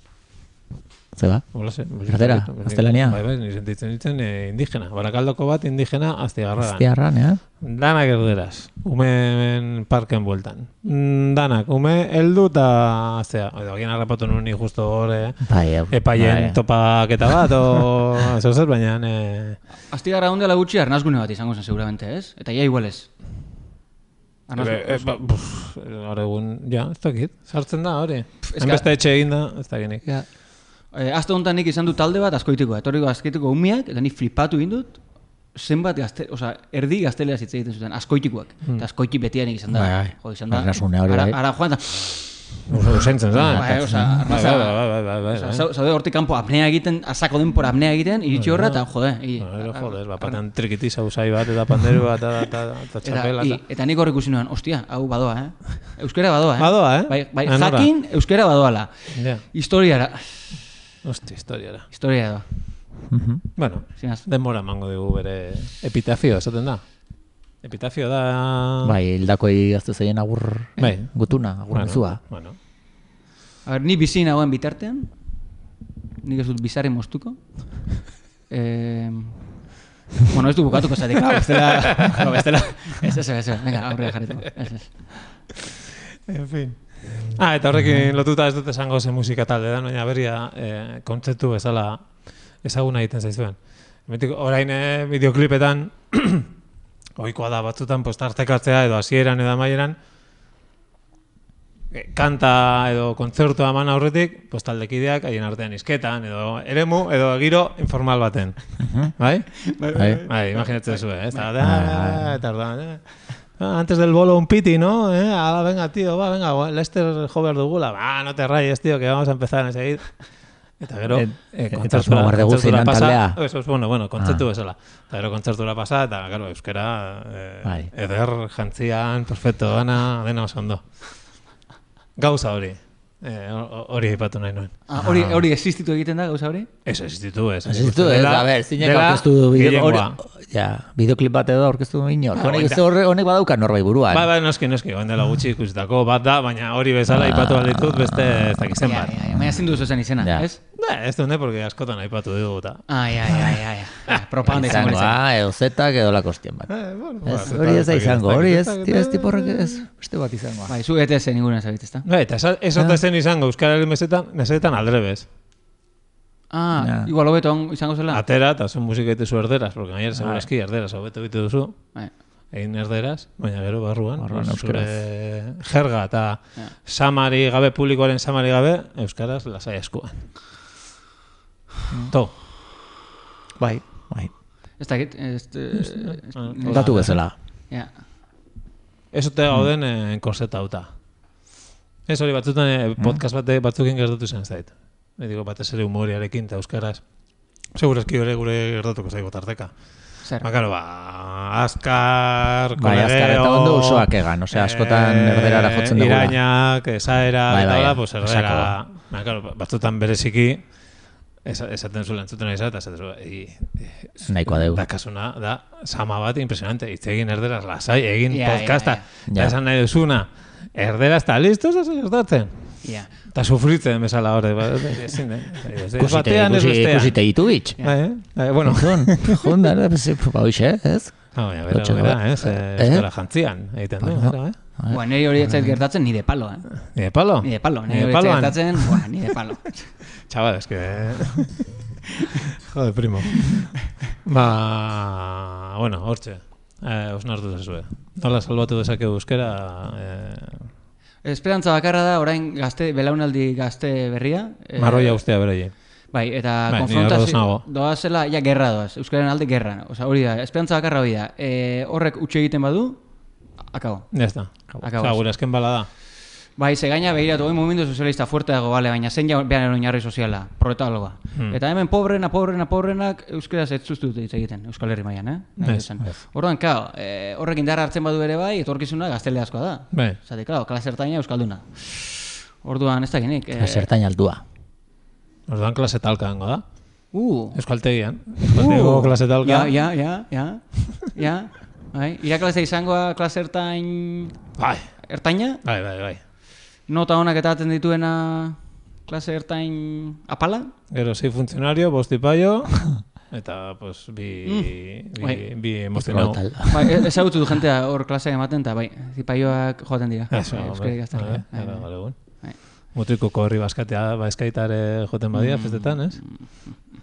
Zeba? Hola, ze. Gaztera, gaztelania. Bai, bai, ni sentitzen nintzen eh, indigena. Barakaldoko bat indigena Astigarragan. Aztiarran, eh? Danak erderaz, umen parken bueltan. Mm, Danak, ume heldu eta aztea. Oida, gian harrapatu nuen ni justo hor, eh, Bai, hau. epaien topaketa bat, o zer zer, baina... eh, Astigarra ondela gutxi arnazgune bat izango zen seguramente, ez? Eta ia igual ez. Arnaz- eh, eh, ba, pff, Gaur egun, ja, ez dakit, sartzen da hori. eska- Hainbeste etxe egin da, ez dakinik. Ja. E, aste honetan nik izan dut talde bat askoitiko, etorriko askoitiko umiak, eta nik flipatu egin dut, zenbat gazte, oza, erdi gaztelera hitz egiten zuten, askoitikoak. Hmm. Eta askoiti betian izan da. Bai, bai. Jo, izan da. Arnasunea hori, ara, bai. ara joan da. Usaintzen da. Bai, oza, Bai, arnaza. bai, bai, bai, bai, bai, oza, bai. zau- Zaude hortik kanpo apnea egiten, azako denpor apnea egiten, iritsi horra, eta jode. i- Ba, gero, Joder, ba, patan trikitiza usai bat, eta panderu bat, eta- eta eta Eta, txapela, i, eta... eta nik hor ikusi nuen, ostia, hau badoa, eh? Euskara badoa, eh? Badoa, eh? Bai, bai Anora. jakin, euskara badoala. Ja, Historiara, hosti, historiara. historiara doa. Bueno, Zinaz. Denbora emango dugu bere epitafio, esaten da. Epitafio da... Bai, hildakoi gazte zeien agur Ah. Bai. gutuna, agur Bueno, mezua. Bueno, A ber, ni bizi nagoen bitartean, nik ez dut bizarre moztuko. Eh, bueno, ez du bukatuko zatik, claro, Ah, bestela, no, bestela, ez, ez, ez, ez, venga, aurrera jarretu, ez, ez. en fin. Ah, eta horrekin lotuta ez dut esango ze musika talde da, baina berria eh, kontzeptu bezala ezaguna egiten zaizuen. Hemendik, orain eh, bideoklipetan, ohikoa da batzutan postartekatzea edo hasieran edo amaieran, eh, kanta edo kontzertua eman aurretik, postaldekideak haien artean izketan, edo eremu, edo giro informal baten. Bai? Bai. Bai, imaginatzen zuen, eh? Eta, da, eta, orduan, eh, ah, antes del bolo un piti, ¿no? Eh, ala, venga, tío, va, venga, gua- Lester Hover dugula. Ah, no te rayes, tío, que vamos a empezar enseguida. Eta gero, Et- eh, eta kontzertura, osmo guarde kontzertura guztien pasa, taldea. Ah. eso es bueno, bueno, kontzertu bezala. Eta gero kontzertura pasa, eta, gero, euskera, eh, Bai. eder, jantzian, perfecto, dana, dena oso ondo. Gauza hori, eh, ho- hori aipatu nahi nuen. Ah, hori, hori existitu egiten da, gauza hori? Ez existitu, ez. Zitu, ez, Dela- a ber, zinek dela aurkeztu du bide- hori- gehiengoa. Ja, bideoklip bat edo aurkeztu du inor. Ah, Honek, oinda. horre- honek badauka norbai buruan. Bai, bai, noski, noski, oen dela gutxi ikusitako bat da, baina hori Ah. bezala aipatu alditut beste ez dakizen Ja, bat. ja, ja, baina ezin duzu esan izena, Ja. ez? Ba, ez dune, porque askotan aipatu dugu eta. Ai, ai, ai, ai, ai, ba, propaganda izango izango, nintzen. ah, edo zetak edo lako ostien bat. Eh, bueno, ba, Ez, zeta- hori ez da zeta- izango, zeta- hori ez, zeta- tira ez tiporrek ez, beste bat izango. Bai, zu ETS ninguna zabit, ezta? Bai, eta esa- ez Ah. ote zen izango, Euskararen mesetan, mesetan aldrebez. Ah, Ja. igual hobeto on- izango zela? Atera, eta zuen musika egitezu erderaz, porque Bai. gainera segurazki erderaz, hobeto egite duzu, Bai. egin erderaz, baina gero barruan, Barruan pues, euskaraz. zure jerga eta Ja. samari gabe, publikoaren samari gabe, euskaraz lasai eskuan. To. Bai, bai. Ez dakit, ez... eh, ez- Ah, Datu bezala. Ja. Ez ote gauden Mm. eh, korseta hauta. Ez hori batzutan eh, podcast bate, batzukin gertatu zen zait. Ni digo, batez ere humoriarekin eta euskaraz. Segurazki hori gure gertatuko zaigu tarteka. Zer. Ba, karo, ba, Ah, azkar, Bai, azkar eta kolereo, ondo usoak egan, osea, askotan erderara jotzen dugula. Irainak, esaera, Bai, eta bai, hola, pues erdera. esako. Ba, karo, ba, batzutan bereziki, esa- esaten zuen entzuten ari zara, eta esaten zuen, "Ei, eh, Nahikoa deu. Dakasuna, da, sama bat, impresionante. Itz egin erderaz, lasai, egin Ja, ja, podcasta. ja. Eta Ja. esan nahi duzuna, erderaz eta listo, ez gertatzen. Ja. Eta sufritzen bezala hori, ba, ezin, eh? Ez Kusite, batean, ez ikusi, bestean. ikusite ditu bitx. Bai, eh? Bai, bueno, Jun, jun, da, da, ba, hoxe, ez? Ah, baina, bera, Lotxatu bera, bat. ez? Eh, Eh? Euskara jantzian, egiten du, Bueno. bera, eh? Ba, niri hori etzait gertatzen ni de palo, eh? Nire palo? Ni de palo, niri Nire hori etzait paloan? gertatzen, ba, ni de palo. Chaval, es que... Jode, primo. Ba, bueno, hortxe. Eh, Osnartu zezue. Nola salbatu dezakegu euskera... Eh, Esperantza bakarra da, orain gazte, belaunaldi gazte berria. eh, marroia ustea beraie. Bai, eta Bai, ni ados nago. konfrontazio doazela, ja, gerra doaz, Euskararen alde gerra. Osa, hori da, esperantza bakarra hori da. E, horrek utxe egiten badu, akabo. Ya está. Akabos. Osa, gure azken bala da. Bai, ze gaina behiratu, hoi momentu sozialista fuerte dago, bale, baina zein ja behar oinarri soziala, proletaloa. Hmm. Eta hemen pobrena, pobrena, pobrenak, euskaraz ez zuztu dut hitz egiten, Euskal Herri mailan, eh? Nahi Ez, esan. ez. Orduan, kao, e, horrek indarra hartzen badu ere bai, etorkizuna gazteleazkoa da. Bai. Zate, kao, klase ertaina euskalduna. Orduan, ez dakinik. E, Zertain aldua. Orduan klase talka hango da. Uh, Euskaltegian. Euskaltegiko klase talka. Ja, ja, ja, ja. ja. Bai, irakaslea izangoa klase ertain... Bai, Ertaina? bai, bai, bai. Nota honak etaten dituena klase ertain apala? Gero, sei funtzionario, bosti paio, eta, pues, bi, bi, Bai. bi emozionau. Brutal. Bai, e- ezagutu du jentea hor klaseak ematen, eta bai, zipaioak joaten dira. Eso, Bai, hombre. Euskadi gazteak. Bai, Bai, gara, bai, gaur egun. bai. Mutriko korri baskatea bazkaitare ba, joten badia festetan, ez?